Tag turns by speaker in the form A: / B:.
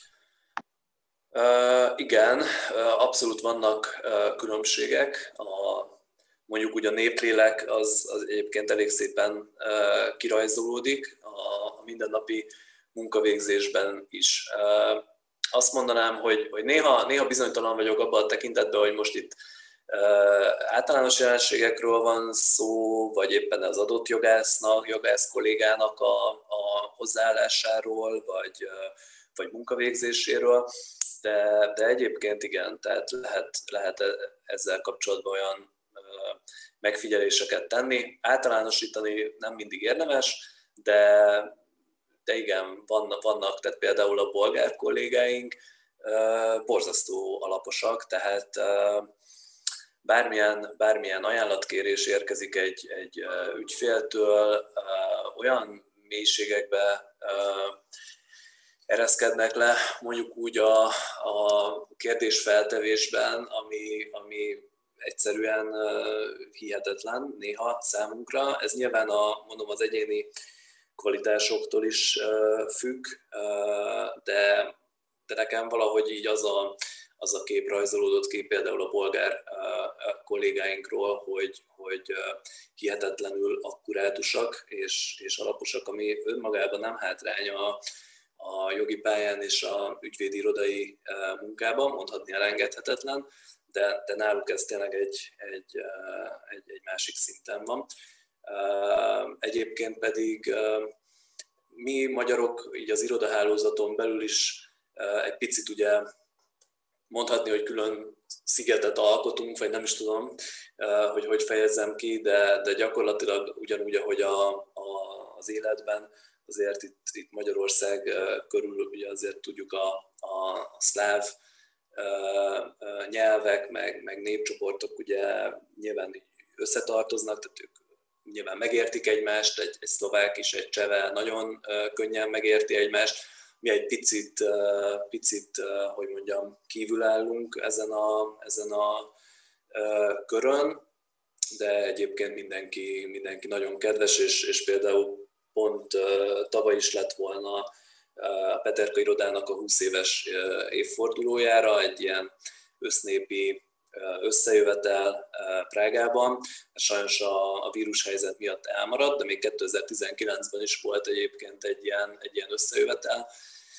A: Uh, igen, abszolút vannak uh, különbségek. A mondjuk úgy a néplélek az, az egyébként elég szépen kirajzolódik a, mindennapi munkavégzésben is. Azt mondanám, hogy, hogy néha, néha bizonytalan vagyok abban a tekintetben, hogy most itt általános jelenségekről van szó, vagy éppen az adott jogásznak, jogász kollégának a, a hozzáállásáról, vagy, vagy munkavégzéséről, de, de egyébként igen, tehát lehet, lehet ezzel kapcsolatban olyan megfigyeléseket tenni. Általánosítani nem mindig érdemes, de, de igen, vannak, vannak, tehát például a bolgár kollégáink borzasztó alaposak, tehát bármilyen, bármilyen ajánlatkérés érkezik egy, egy ügyféltől, olyan mélységekbe ereszkednek le, mondjuk úgy a, a kérdésfeltevésben, ami, ami egyszerűen hihetetlen néha számunkra. Ez nyilván a, mondom, az egyéni kvalitásoktól is függ, de, de nekem valahogy így az a, az a kép rajzolódott ki például a bolgár kollégáinkról, hogy, hogy hihetetlenül akkurátusak és, és alaposak, ami önmagában nem hátrány a, a jogi pályán és a ügyvédirodai munkában, mondhatni elengedhetetlen, de, de náluk ez tényleg egy, egy, egy, egy másik szinten van. Egyébként pedig mi magyarok így az irodahálózaton belül is egy picit ugye mondhatni, hogy külön szigetet alkotunk, vagy nem is tudom, hogy hogy fejezzem ki, de, de gyakorlatilag ugyanúgy, ahogy a, a, az életben, azért itt, itt Magyarország körül ugye azért tudjuk a, a, szláv nyelvek, meg, meg népcsoportok ugye nyilván összetartoznak, tehát ők nyilván megértik egymást, egy, egy szlovák is, egy cseve nagyon könnyen megérti egymást, mi egy picit, picit hogy mondjam, kívülállunk ezen a, ezen a körön, de egyébként mindenki, mindenki nagyon kedves, és, és például pont tavaly is lett volna a Peterka irodának a 20 éves évfordulójára egy ilyen össznépi összejövetel Prágában. Sajnos a, a vírushelyzet miatt elmaradt, de még 2019-ben is volt egyébként egy ilyen, egy ilyen összejövetel,